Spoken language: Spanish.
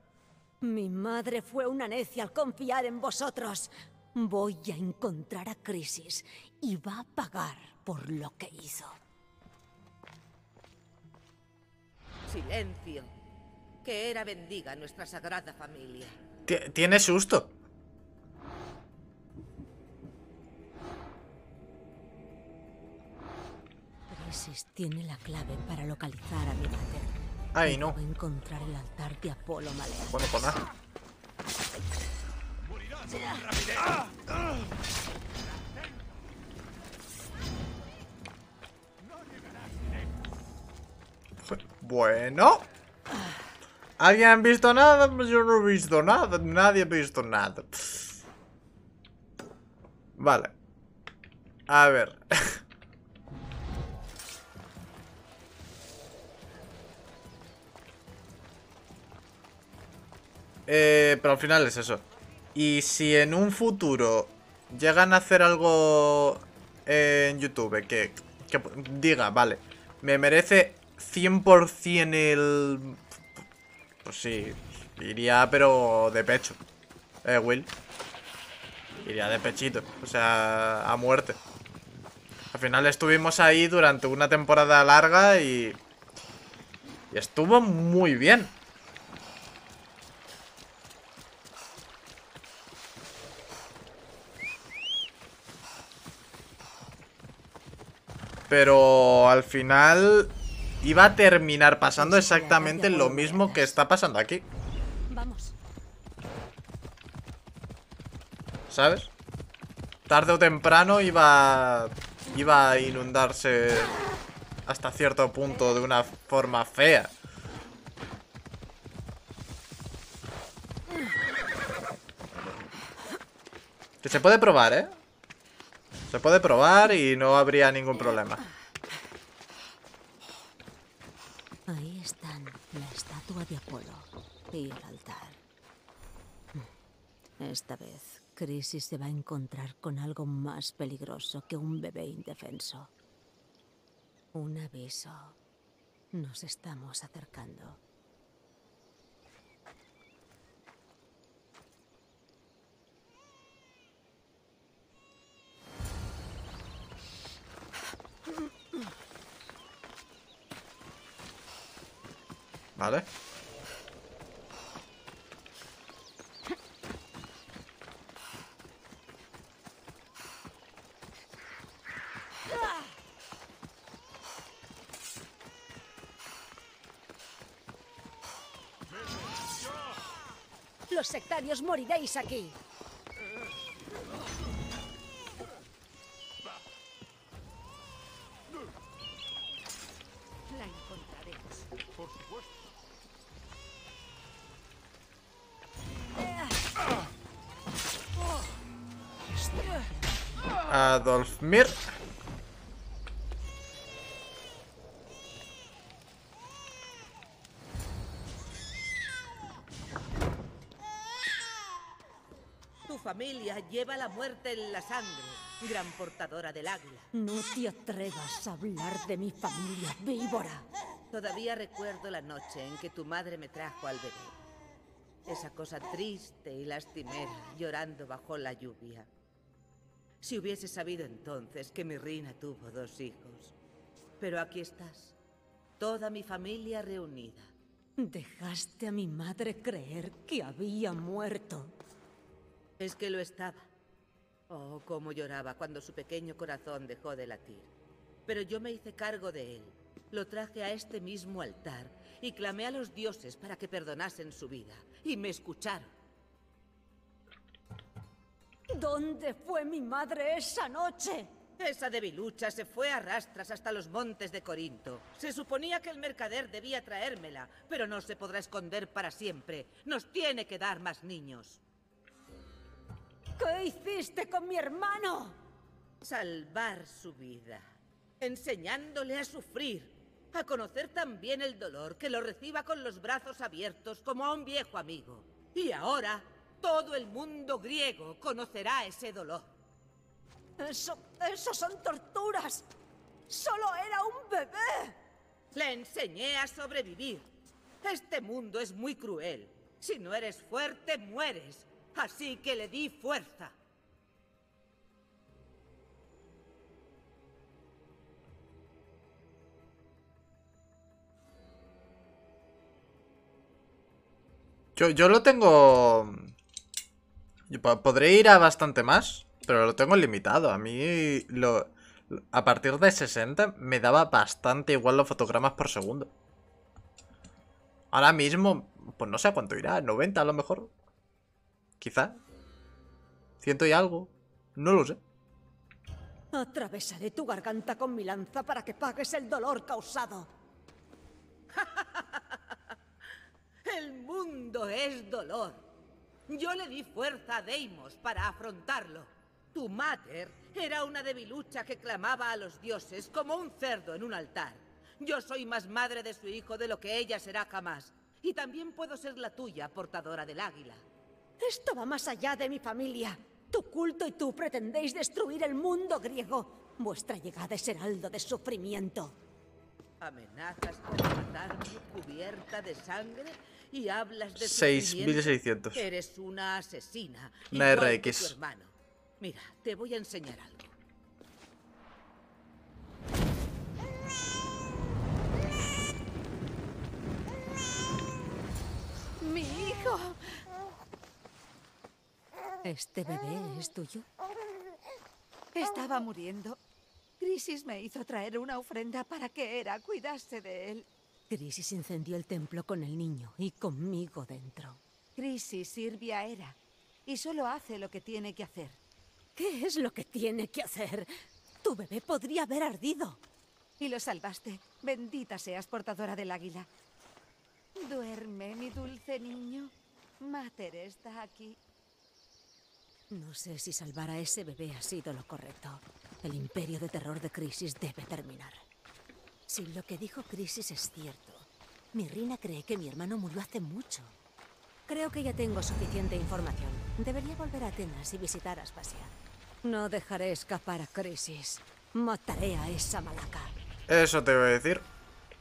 Mi madre fue una necia al confiar en vosotros. Voy a encontrar a Crisis y va a pagar por lo que hizo. Silencio. Que Hera bendiga a nuestra sagrada familia. Ti- Tiene susto. Crisis tiene la clave para localizar a mi madre. Ay, no. Encontrar el altar de Apolo Malea. Bueno, pues nada. Bueno. ¿Alguien ha visto nada? Pues yo no he visto nada. Nadie ha visto nada. Vale. A ver. Eh, pero al final es eso. Y si en un futuro llegan a hacer algo en YouTube que, que diga, vale, me merece 100% el... Pues sí, iría pero de pecho. Eh, Will. Iría de pechito, o sea, a muerte. Al final estuvimos ahí durante una temporada larga y... Y estuvo muy bien. Pero al final iba a terminar pasando exactamente lo mismo que está pasando aquí, Vamos. ¿sabes? Tarde o temprano iba iba a inundarse hasta cierto punto de una forma fea. Que se puede probar, ¿eh? Se puede probar y no habría ningún problema. Ahí están la estatua de Apolo y el altar. Esta vez, Crisis se va a encontrar con algo más peligroso que un bebé indefenso. Un aviso. Nos estamos acercando. ¿Vale? Los sectarios moriréis aquí. Adolf Mir. Tu familia lleva la muerte en la sangre, gran portadora del águila. No te atrevas a hablar de mi familia, víbora. Todavía recuerdo la noche en que tu madre me trajo al bebé. Esa cosa triste y lastimera, llorando bajo la lluvia. Si hubiese sabido entonces que mi Rina tuvo dos hijos. Pero aquí estás, toda mi familia reunida. Dejaste a mi madre creer que había muerto. Es que lo estaba. Oh, cómo lloraba cuando su pequeño corazón dejó de latir. Pero yo me hice cargo de él Lo traje a este mismo altar y clamé a los dioses para que perdonasen su vida. Y me escucharon. ¿Dónde fue mi madre esa noche? Esa debilucha se fue a rastras hasta los montes de Corinto. Se suponía que el mercader debía traérmela, pero no se podrá esconder para siempre. Nos tiene que dar más niños. ¿Qué hiciste con mi hermano? Salvar su vida. Enseñándole a sufrir. A conocer también el dolor, que lo reciba con los brazos abiertos como a un viejo amigo. Y ahora, todo el mundo griego conocerá ese dolor. Eso, eso son torturas. Solo era un bebé. Le enseñé a sobrevivir. Este mundo es muy cruel. Si no eres fuerte, mueres. Así que le di fuerza. Yo, yo lo tengo... podré ir a bastante más, pero lo tengo limitado. A mí, lo, a partir de 60, me daba bastante igual los fotogramas por segundo. Ahora mismo, pues no sé a cuánto irá, 90 a lo mejor. Quizá. Ciento y algo. No lo sé. Atravesaré tu garganta con mi lanza para que pagues el dolor causado. El mundo es dolor. Yo le di fuerza a Deimos para afrontarlo. Tu mater era una debilucha que clamaba a los dioses como un cerdo en un altar. Yo soy más madre de su hijo de lo que ella será jamás. Y también puedo ser la tuya, portadora del águila. Esto va más allá de mi familia. Tu culto y tú pretendéis destruir el mundo griego. Vuestra llegada es heraldo de sufrimiento. Amenazas con matarme cubierta de sangre y hablas de 6.600. sufrimiento. Eres una asesina. Una RX. tu hermano. Mira, te voy a enseñar algo. ¡Mi hijo! ¿Este bebé es tuyo? Estaba muriendo. Crisis me hizo traer una ofrenda para que Hera cuidase de él. Crisis incendió el templo con el niño y conmigo dentro. Crisis sirve a Hera y solo hace lo que tiene que hacer. ¿Qué es lo que tiene que hacer? Tu bebé podría haber ardido. Y lo salvaste. Bendita seas, portadora del águila. Duerme, mi dulce niño. Mater está aquí. No sé si salvar a ese bebé ha sido lo correcto. El imperio de terror de Crisis debe terminar. Si lo que dijo Crisis es cierto, mi Rina cree que mi hermano murió hace mucho. Creo que ya tengo suficiente información. Debería volver a Atenas y visitar Aspasia. No dejaré escapar a Crisis. Mataré a esa malaca. Eso te voy a decir.